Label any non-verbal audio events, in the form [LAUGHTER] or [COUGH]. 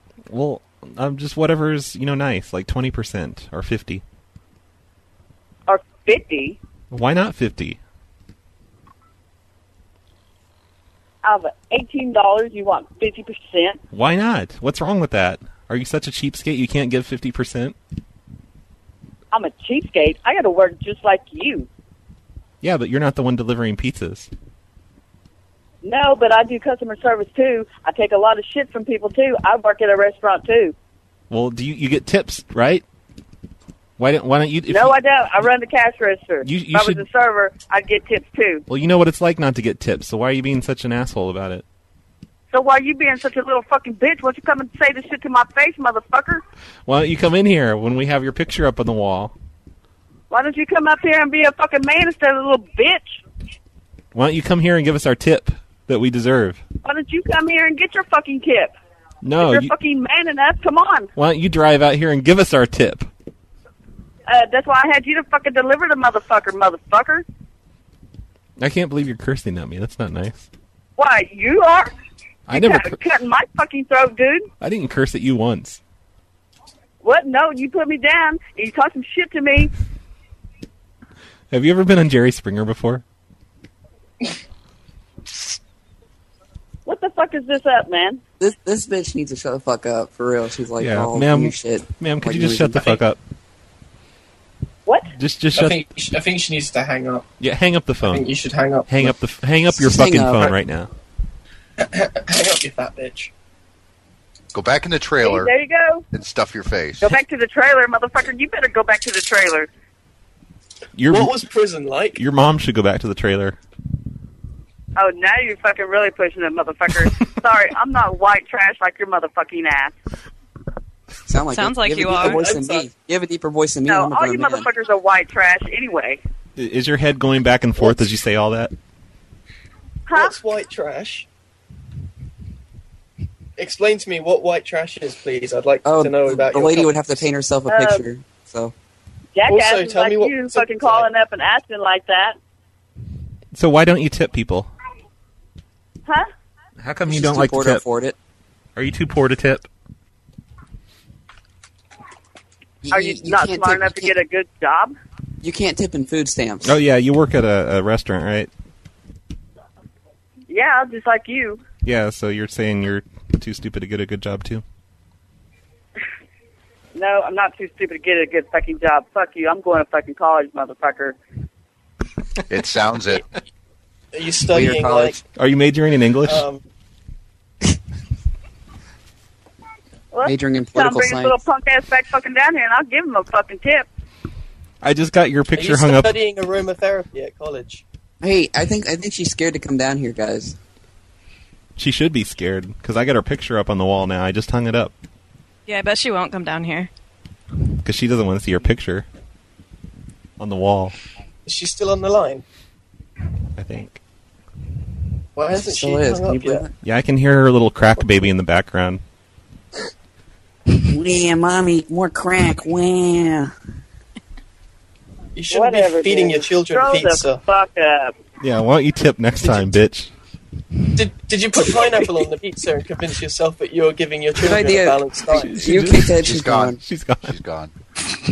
Well, um, just whatever's you know nice, like twenty percent or fifty. Or fifty? Why not fifty? Out of eighteen dollars you want fifty percent. Why not? What's wrong with that? Are you such a cheapskate you can't give fifty percent? I'm a cheapskate. I gotta work just like you. Yeah, but you're not the one delivering pizzas. No, but I do customer service too. I take a lot of shit from people too. I work at a restaurant too. Well, do you you get tips right? Why don't Why don't you? If no, you, I don't. I run the cash register. You- you if I should- was a server, I'd get tips too. Well, you know what it's like not to get tips. So why are you being such an asshole about it? So why you being such a little fucking bitch? Why don't you come and say this shit to my face, motherfucker? Why don't you come in here when we have your picture up on the wall? Why don't you come up here and be a fucking man instead of a little bitch? Why don't you come here and give us our tip that we deserve? Why don't you come here and get your fucking tip? No, You're Oh, you, fucking man enough. Come on. why don't you drive out here and give us our tip? Uh, that's why I had you to fucking deliver the motherfucker, motherfucker. I can't believe you're cursing at me. That's not nice. Why you are? I never. cut- cur- cutting my fucking throat, dude. I didn't curse at you once. What? No, you put me down and you talk some shit to me. Have you ever been on Jerry Springer before? What the fuck is this up, man? This this bitch needs to shut the fuck up for real. She's like Yeah, all ma'am. new shit. Ma'am, could Like, you just really shut the fuck up? What? Just, just I shut. think I think she needs to hang up. Yeah, hang up the I think phone. you should hang up. Hang up the. f- Hang up your Just fucking hang up. phone right now. [LAUGHS] Hang up, you fat bitch. Go back in the See, trailer there you go. and stuff your face. Go back to the trailer, motherfucker. You better go back to the trailer. Your What was prison like? your mom should go back to the trailer. Oh, now you're fucking really pushing it, motherfucker. Sorry, I'm not white trash like your motherfucking ass. Sound like Sounds like you, you have a deeper are. voice than That's me. You have a deeper voice than me. No, I'm a all you grown man. motherfuckers are white trash anyway. I- Is your head going back and forth as you say all that? Huh? What's white trash? explain to me what white trash is, please. I'd like Oh, to know the about your lady would have topics. to paint herself a Uh, picture. So Jackass Also, is tell like me what- you fucking calling up and asking like that. So why don't you tip people? Huh? How come she's you don't too like poor to tip? afford it. Are you too poor to tip? Are you, not can't smart tip- enough you to get a good job? can't- You can't tip in food stamps. Oh yeah, you work at a, a restaurant, right? Yeah, just like you. Yeah, so you're saying you're too stupid to get a good job too. No, I'm not too stupid to get a good fucking job. Fuck you. I'm going to fucking college, motherfucker. It sounds it. Are you studying like college. Are you majoring in English? um, Well, Majoring in tell him political bring his science. little punk ass back fucking down here, and I'll give him a fucking tip. I just got your are picture you hung up. studying aromatherapy at college? Hey, I think I think she's scared to come down here, guys. She should be scared because I got her picture up on the wall now. I just hung it up Yeah, I bet she won't come down here. because she doesn't want to see her picture on the wall. Is she still on the line? I think. Why She hasn't she still is. hung Can you up believe yet? Yeah, I can hear her little crack baby in the background. it? Wham, mommy, more crack. Wham. You shouldn't Whatever, be feeding dude. your children Grow the pizza. fuck up. Yeah, why don't you tip next time, bitch? Did, did you put pineapple on the pizza and convince yourself that you're giving your children idea. a balanced diet? You okay, Ted? She's gone. She's gone. She's gone.